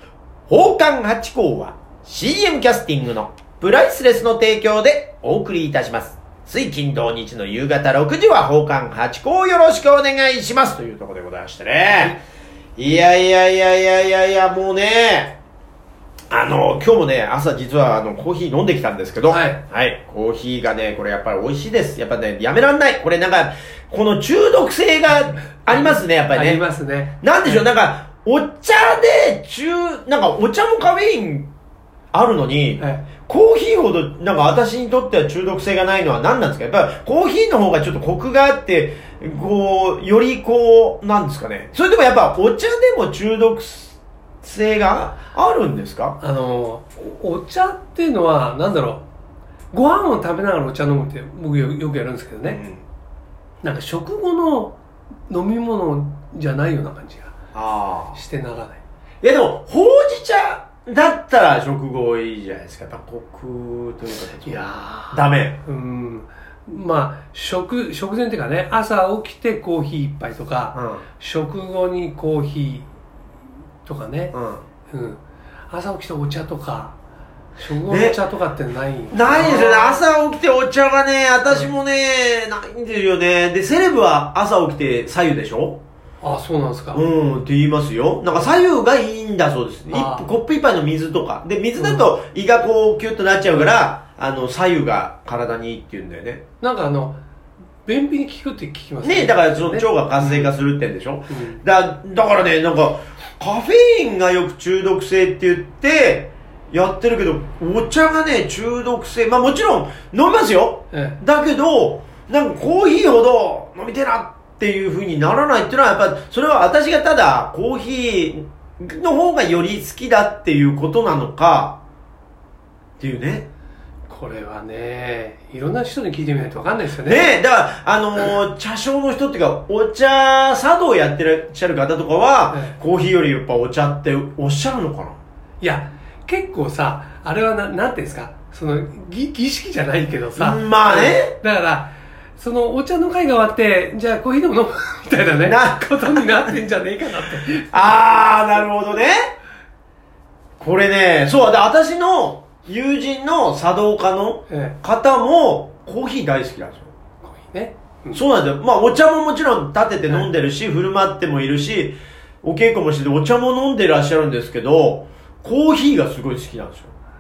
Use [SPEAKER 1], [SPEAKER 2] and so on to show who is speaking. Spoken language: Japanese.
[SPEAKER 1] 宝冠八甲は CM キャスティングのプライスレスの提供でお送りいたします。水金土日の夕方6時は宝冠八甲をよろしくお願いします。というところでございましてね。いやいやいやいやいやいや、もうね、あの、今日もね、朝実はあの、コーヒー飲んできたんですけど、
[SPEAKER 2] はい
[SPEAKER 1] コーヒーがね、これやっぱり美味しいです。やっぱね、やめらんない。これなんか、この中毒性がありますね、やっぱりね。
[SPEAKER 2] ありますね。
[SPEAKER 1] なんでしょう、なんか、お茶で、中、なんかお茶もカフェインあるのに、
[SPEAKER 2] はい
[SPEAKER 1] コーヒーほど、なんか私にとっては中毒性がないのは何なんですかやっぱりコーヒーの方がちょっとコクがあって、こう、よりこう、なんですかね。それでもやっぱお茶でも中毒性があるんですか
[SPEAKER 2] あの、おお茶っていうのは、なんだろう。ご飯を食べながらお茶飲むって僕よよくやるんですけどね。なんか食後の飲み物じゃないような感じが
[SPEAKER 1] ああ。
[SPEAKER 2] してならない。
[SPEAKER 1] いやでも、ほうじ茶だったら食後いいじゃないですか。やっぱコクというか。
[SPEAKER 2] いや
[SPEAKER 1] ダメ。
[SPEAKER 2] ー。うん。まあ、食、食前っていうかね、朝起きてコーヒー一杯とか、食後にコーヒーとかね。
[SPEAKER 1] うん。うん。
[SPEAKER 2] うん。朝起きてお茶とか、食後
[SPEAKER 1] ね
[SPEAKER 2] のお茶とかってない、
[SPEAKER 1] ないんですよね。朝起きてお茶がね、私もね、ないんですよね。で、セレブは朝起きて左右でしょ
[SPEAKER 2] あ、そうなんですか。
[SPEAKER 1] うん、って言いますよ。なんか左右がいいんだそうです。一
[SPEAKER 2] あー
[SPEAKER 1] コップ一杯の水とか。で、水だと胃がこう、キュッとなっちゃうから、あの、左右が体にいいって言うんだよね。
[SPEAKER 2] なんかあの、便秘に効くって聞きます
[SPEAKER 1] ねだからその腸が活性化するってんでしょ
[SPEAKER 2] うん
[SPEAKER 1] だ、だからね、なんか、カフェインがよく中毒性って言って、やってるけど、お茶がね、中毒性。まあもちろん、飲みますよ。
[SPEAKER 2] え
[SPEAKER 1] だけど、なんかコーヒーほど飲みてえなっていう風にならないっていうのは、やっぱ、それは私がただコーヒーの方がより好きだっていうことなのか、っていうね。
[SPEAKER 2] えこれはね、いろんな人に聞いてみないとわかんないですよね。
[SPEAKER 1] ねえ、だから、あのー茶商の人っていうか、お茶、茶道やってらっしゃる方とかは、
[SPEAKER 2] え
[SPEAKER 1] コーヒーよりやっぱお茶っておっしゃるのかない
[SPEAKER 2] や、結構さ、あれはな、なんていうんですか、その、儀儀式じゃないけどさ。
[SPEAKER 1] まあね。
[SPEAKER 2] だから、そのお茶の会が終わって、じゃあコーヒーでも飲むみたいなね、
[SPEAKER 1] な
[SPEAKER 2] ことになってんじゃねえかなって。
[SPEAKER 1] あー、なるほどね。これね、そう、だから私の友人の茶道家の
[SPEAKER 2] え
[SPEAKER 1] 方もコーヒー大好きなんですよ。
[SPEAKER 2] えコーヒーね。うん
[SPEAKER 1] そうなんですよ。まあお茶ももちろん立てて飲んでるし、振る舞ってもいるし、お稽古もしててお茶も飲んでらっしゃるんですけど、コーヒーがすごい好きなんですよ。